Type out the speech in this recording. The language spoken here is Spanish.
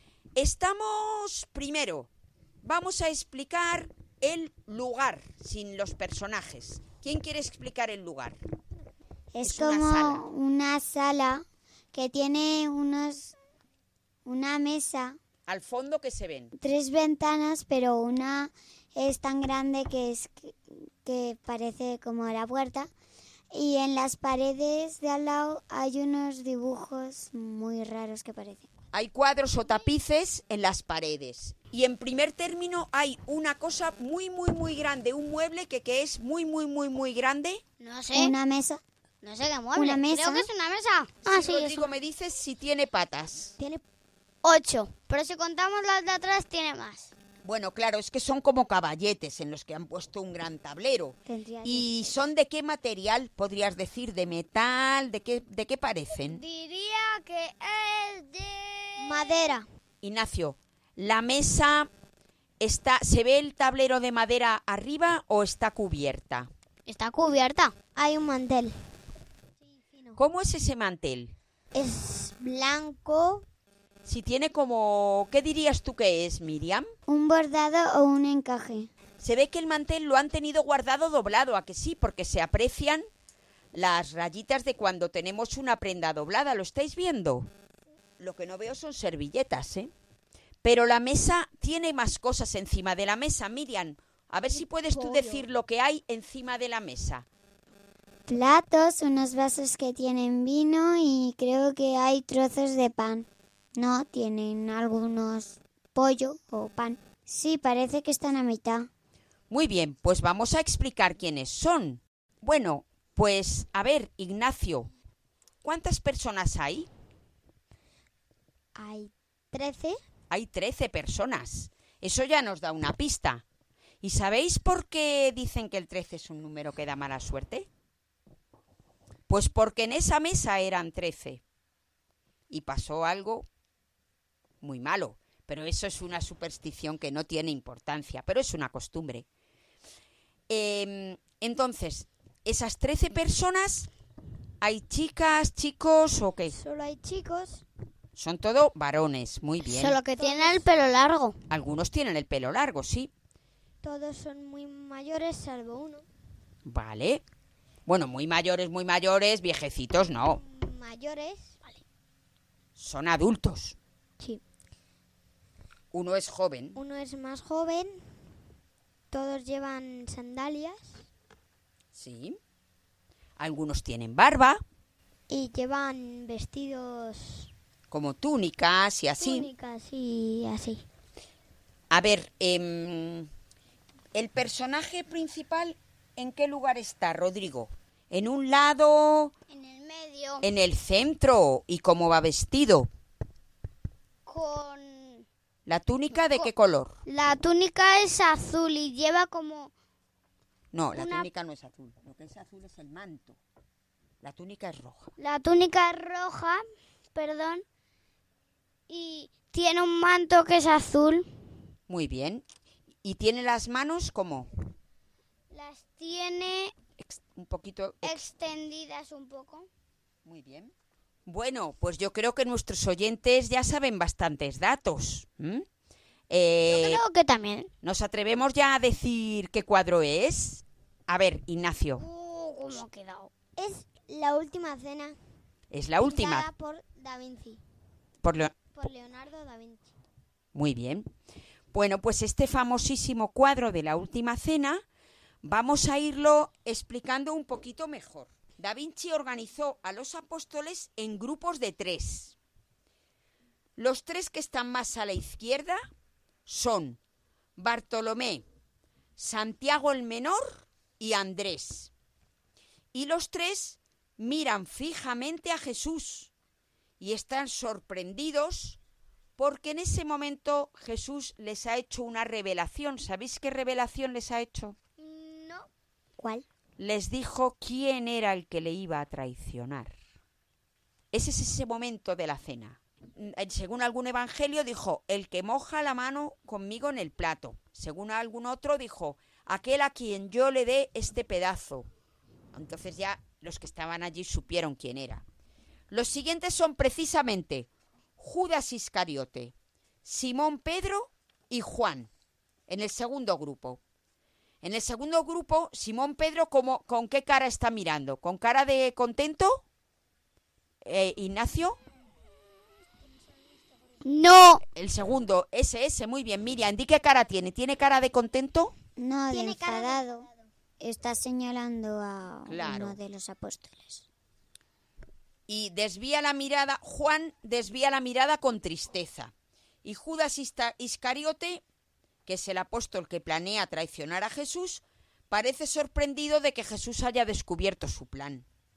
Estamos primero, vamos a explicar el lugar sin los personajes. ¿Quién quiere explicar el lugar? Es, Es una como sala. una sala que tiene unos una mesa, Al fondo que se ven. tres ventanas, pero una es tan grande que es que, parece como la puerta. Y en las paredes de al lado hay unos dibujos muy raros que parecen. Hay cuadros o tapices en las paredes. Y en primer término hay una cosa muy, muy, muy grande, un mueble que, que es muy, muy, muy, muy grande. No sé. Una mesa. No sé qué mueble. una mesa. Creo que es una mesa. Ah, sí, me dices si tiene patas. Tiene ocho. Pero si contamos las de atrás, tiene más. Bueno, claro, es que son como caballetes en los que han puesto un gran tablero. Tendría ¿Y son de qué material, podrías decir? ¿De metal? ¿De qué, de qué parecen? Diría que es de... Madera. Ignacio, ¿la mesa está, se ve el tablero de madera arriba o está cubierta? Está cubierta. Hay un mantel. ¿Cómo es ese mantel? Es blanco. Si tiene como... ¿Qué dirías tú que es, Miriam? Un bordado o un encaje. Se ve que el mantel lo han tenido guardado doblado, ¿a que sí? Porque se aprecian las rayitas de cuando tenemos una prenda doblada, ¿lo estáis viendo? Lo que no veo son servilletas, ¿eh? Pero la mesa tiene más cosas encima de la mesa, Miriam. A ver si puedes tú decir lo que hay encima de la mesa. Platos, unos vasos que tienen vino y creo que hay trozos de pan. No, tienen algunos pollo o pan. Sí, parece que están a mitad. Muy bien, pues vamos a explicar quiénes son. Bueno, pues a ver, Ignacio, ¿cuántas personas hay? Hay trece. Hay 13 personas. Eso ya nos da una pista. ¿Y sabéis por qué dicen que el 13 es un número que da mala suerte? Pues porque en esa mesa eran 13. Y pasó algo muy malo. Pero eso es una superstición que no tiene importancia, pero es una costumbre. Em, entonces, esas 13 personas, ¿hay chicas, chicos o qué? Solo hay chicos. Son todo varones, muy bien. Solo que tiene el pelo largo. Algunos tienen el pelo largo, sí. Todos son muy mayores, salvo uno. Vale. Bueno, muy mayores, muy mayores, viejecitos no. Mayores. Son adultos. Sí. Uno es joven. Uno es más joven. Todos llevan sandalias. Sí. Algunos tienen barba, Y llevan vestidos, como túnicas y así. túnicas y así. A ver, em, el personaje principal, ¿en qué lugar está, Rodrigo? ¿En un lado, En el medio, en el centro? ¿Y cómo va vestido? con... ¿La túnica de qué color? La túnica es azul y lleva como... No, la Una- túnica no es azul. Lo que es azul es el manto. La túnica es roja. La túnica es roja, perdón, y tiene un manto que es azul. Muy bien. ¿Y tiene las manos como? Las tiene un poquito... ex- extendidas un poco. Muy bien. Bueno, pues yo creo que nuestros oyentes ya saben bastantes datos. Eh, Creo que también. ¿Nos atrevemos ya a decir qué cuadro es? A ver, Ignacio, Uh, cómo ha quedado. Es la última cena. es la última. por Da Vinci. Por Leonardo da Vinci. Muy bien. Bueno, pues este famosísimo cuadro de la última cena vamos a irlo explicando un poquito mejor. Da Vinci organizó a los apóstoles en grupos de tres. Los tres que están más a la izquierda son Bartolomé, Santiago el Menor y Andrés. Y los tres miran fijamente a Jesús y están sorprendidos porque en ese momento Jesús les ha hecho una revelación. ¿Sabéis qué revelación les ha hecho? Les dijo quién era el que le iba a traicionar. Ese es ese momento de la cena. Mm, Según algún evangelio dijo, el que moja la mano conmigo en el plato. Según algún otro dijo, aquel a quien yo le dé este pedazo. Entonces ya los que estaban allí supieron quién era. Los siguientes son precisamente Judas Iscariote, Simón Pedro y Juan, en el segundo grupo. En el segundo grupo, Simón Pedro, ¿cómo- ¿con qué cara está mirando? ¿Con cara de contento? Eh, Ignacio, No. el segundo, ese, ese, muy bien. Miriam, ¿di qué cara tiene? ¿Tiene cara de contento? No, de Tiene cara de enfadado. Está señalando a Claro. uno de los apóstoles. y desvía la mirada, Juan desvía la mirada con tristeza. Y Judas Iscariote, que es el apóstol que planea traicionar a Jesús, parece sorprendido de que Jesús haya descubierto su plan.